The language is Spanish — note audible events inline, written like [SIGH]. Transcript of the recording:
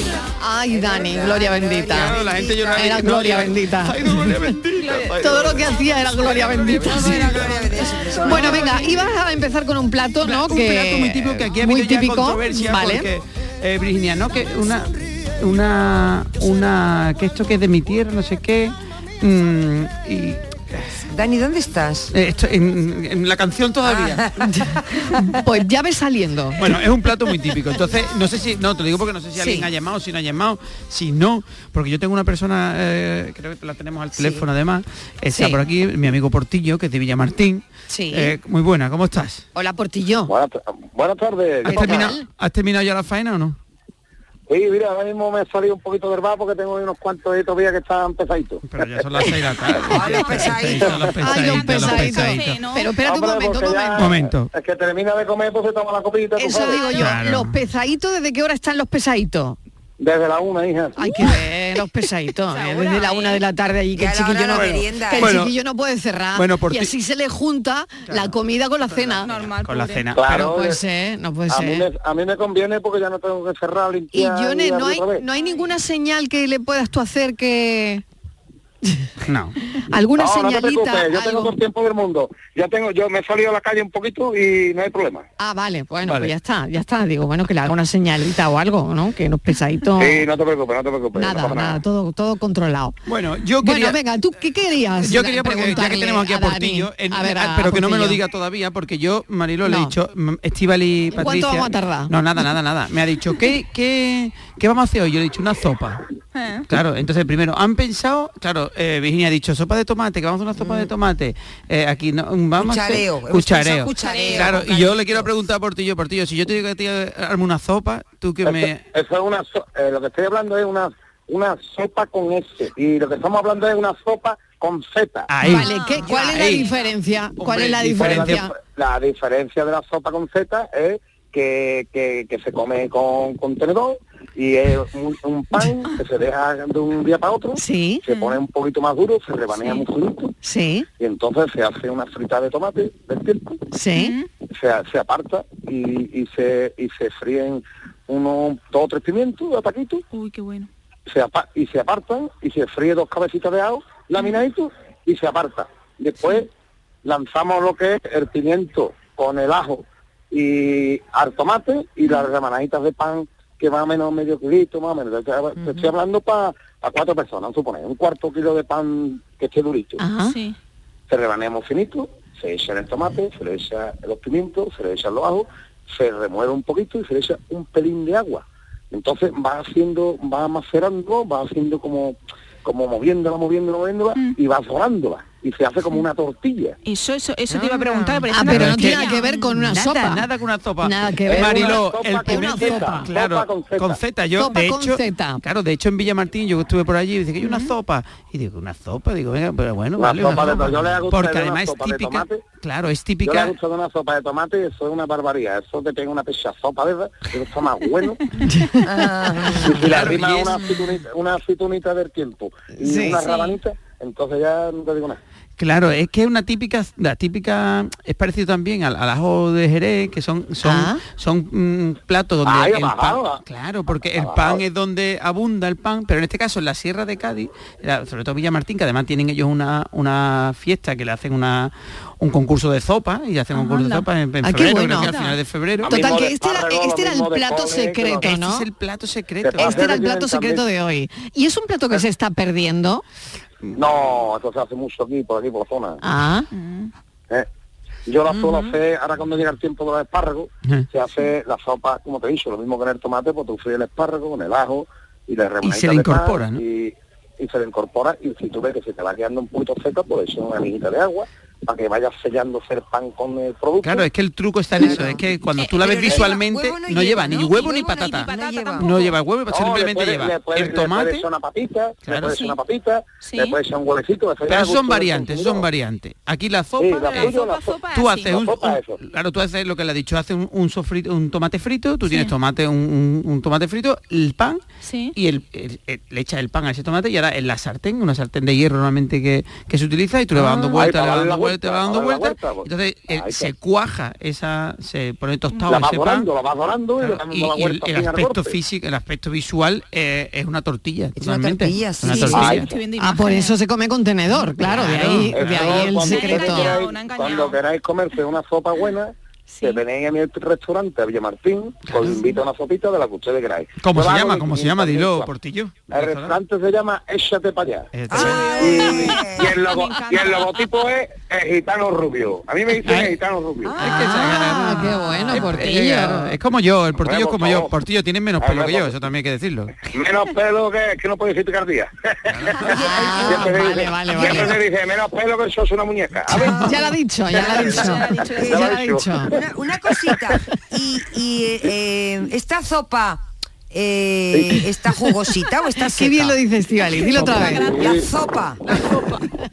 Ay, Dani, Gloria Bendita. Claro, la gente Era Gloria Bendita. Gloria Bendita, [LAUGHS] Todo lo que hacía era Gloria Bendita. Bueno, venga, ibas a empezar con un plato, ¿no? un que plato muy típico que aquí ha muy ya controversia vale. porque eh, Virginia, ¿no? Que una una una que esto que es de mi tierra, no sé qué. mm, y Dani, ¿dónde estás? eh, esto, en, en la canción todavía. [LAUGHS] Pues ya ves saliendo. Bueno, es un plato muy típico. Entonces, no sé si, no, te lo digo porque no sé si Sí. alguien ha llamado, si no ha llamado, si no, porque yo tengo una persona, eh, creo que la tenemos al teléfono además, está Sí. por aquí, mi amigo Portillo, que es de Villamartín. Sí. Eh, muy buena, ¿cómo estás? Hola, Portillo. Buenas tardes. ¿Has terminado, ¿Has terminado ya la faena o no? Sí, mira, ahora mismo me he salido un poquito del bar porque tengo unos cuantos de todavía que están pesaditos. Pero ya son las seis de la tarde. [LAUGHS] Ay, los pesaditos. Los los. Pero espérate un momento, un momento. Momento. Es que termina de comer, pues se toma la copita. Eso digo yo, Claro. los pesaditos, ¿desde qué hora están los pesaditos? Desde la una, hija. Hay que ver los pesaditos, [LAUGHS] ¿eh? desde la una de la tarde allí, que el chiquillo no, merienda, que el. Bueno. chiquillo no puede cerrar. Bueno, por y así se le junta la comida con la cena. Normal, Con la cena. Claro, no puede ser, no puede a mí, ser. me, a mí me conviene porque ya no tengo que cerrar, Y limpiar. No hay, abrir otra vez. no hay ninguna señal que le puedas tú hacer que... No. ¿Alguna no, no te señalita? preocupes, yo tengo todo el tiempo del mundo. Ya tengo, yo me he salido a la calle un poquito y no hay problema. Ah, vale, bueno, Vale. pues ya está, ya está. Digo, bueno, que le haga una señalita o algo, ¿no? Que los pesaditos... Sí, no te preocupes, no te preocupes. no Nada, pasa nada, todo, todo controlado. Bueno, yo quería... Bueno, venga, ¿tú qué querías? Yo quería porque ya que tenemos aquí a, Dani? Portillo, en- A ver, a pero que no me lo diga todavía, porque yo, Marilo, le he No. dicho, Estival y ¿Cuánto Patricia. vamos a tardar? No, nada, nada, nada. Me ha dicho, ¿qué, qué, qué vamos a hacer hoy? Yo le he dicho, una sopa. Claro, entonces primero, han pensado, claro, eh, Virginia ha dicho sopa de tomate, que vamos a una sopa de tomate. Eh, aquí no, vamos a Cuchareo, hacer cuchareo. cuchareo, Claro, y yo le quiero preguntar a Portillo, Portillo, si yo te digo que te arme una sopa, tú que me... eso es una, so- eh, lo que estoy hablando es una una sopa con S. Y lo que estamos hablando es una sopa con Z. Vale, ¿qué- ¿cuál es la diferencia? ¿Cuál es la diferencia? La diferencia de la sopa con Z es que, que, que se come con, con tenedor y es un, un pan [LAUGHS] que se deja de un día para otro, Sí. se pone un poquito más duro, se rebanea muy finito Sí. y entonces se hace una frita de tomate del tiempo, Sí. se, se aparta y, y se y se fríen unos dos o tres pimientos a taquitos Uy, qué bueno. se apa- y se apartan y se fríe dos cabecitas de ajo laminaditos y se aparta. Después lanzamos lo que es el pimiento con el ajo y al tomate y las rebanaditas de pan que más o menos medio kilito, más o menos. Te, estoy hablando para cuatro personas, supone, un cuarto kilo de pan que esté durito. Sí. Se rebaneamos finito, se echa el tomate, se le echa los pimientos, se le echan los ajos, se remueve un poquito y se le echa un pelín de agua. Entonces va haciendo, va macerando, va haciendo como, como moviéndola, moviéndola, moviéndola y va dorándola. Y se hace como una tortilla. Eso, eso, eso te iba a preguntar. Ah, pero no tiene nada que ver con una nada, sopa. Nada con una sopa. Nada que ver. Mariló, Una el sopa. claro, Sopa con zeta. con Z. Yo, Sopa de con hecho, zeta. claro, de hecho en Villamartín yo estuve por allí y dice que hay una sopa. Y digo, una sopa, digo, venga, pero bueno, Una vale, sopa una de- sopa. yo le hago Porque además es sopa de típica, tomate. claro, es Yo le típica. hago usted una sopa de tomate eso es una barbaridad. Eso te pega una pecha sopa de esa, eso está más bueno. [LAUGHS] y si le Claro, arrima y es- una aceitunita, del tiempo y una rabanita, entonces ya no te digo nada. Claro, es que es una típica, la típica, es parecido también al, al ajo de Jerez, que son son Ah. son mm, platos donde Ay, el pan, claro, porque el bajado. pan es donde abunda el pan, pero en este caso en la Sierra de Cádiz, la- sobre todo Villamartín, que además tienen ellos una, una fiesta que le hacen una un concurso de sopa y hacen un concurso de sopa en, en Ah, febrero, bueno. creo que al final de febrero. Total, que este era, este era el plato secreto, Este ¿no? es el plato secreto. Este era el plato secreto de hoy. ¿Y es un plato que se está perdiendo? No, eso se hace mucho aquí, por aquí, por la zona. Ah. ¿eh? Yo la suelo hacer, ahora cuando llega el tiempo de los espárragos, Ujú. se hace la sopa, como te he dicho, lo mismo que en el tomate, pues tú fríes el espárrago con el ajo y le rebanaditas se le incorpora, ¿no? Y, y se le incorpora y si tú ves que se te va quedando un poquito seca, pues echas una minita de agua para que vaya sellándose el pan con el producto. Claro, es que el truco está en eso, es que cuando tú la ves visualmente no, no lleva, ni huevo Ni patata. No lleva, tampoco. no lleva huevo, No, simplemente le puede- lleva le puede- el le puede tomate. echar una papita, le Claro. puede Sí. una papita, Sí. le puede un huevecito. Pero son variantes, son variantes. Aquí la sopa, Sí, la eh, tuya, la sopa tú haces un, claro, tú haces lo que le ha dicho, haces un, un sofrito, un tomate frito, tú tienes tomate, un, tomate frito, el pan y el, el- el- le echas el pan a ese tomate y ahora en la sartén, una sartén de hierro normalmente que, que se utiliza y tú le vas dando Ah. vueltas, le vas dando la le vas dando vuelta, vueltas. vuelta, Entonces eh, se cuaja esa, se pone tostado La vas ese pan. dorando, la vas dorando y Claro, el, aspecto físico, el aspecto visual eh, es una tortilla. Es una Una tortilla. Ay, Ah, por eso se come con tenedor, claro, de ahí, de ahí el secreto. Cuando queráis comerse una sopa buena, que tenéis a mi restaurante a Villamartín, os invito a una sopita de la que ustedes queráis. ¿Cómo se llama? ¿Cómo se llama? 500 Dilo, Portillo. El restaurante se llama Échate para allá. Este- Y, y el logo- y el logotipo es el gitano rubio. A mí me dicen el gitano rubio. Ah, qué bueno, Es, Portillo. claro, es como yo, el portillo es como yo. Portillo tiene menos pelo ver, que yo, eso también hay que decirlo. Menos pelo que, que no puede decir picardía. [LAUGHS] siempre me vale, dice, vale, siempre vale. me dice, menos pelo que sos una muñeca. A ver. Ya lo ha dicho, ya lo ha dicho. Ya lo ha dicho. Una, una cosita. Y, y, eh, esta sopa eh, está jugosita o está seca. Qué bien lo dice Estivali, dilo otra vez. La sopa.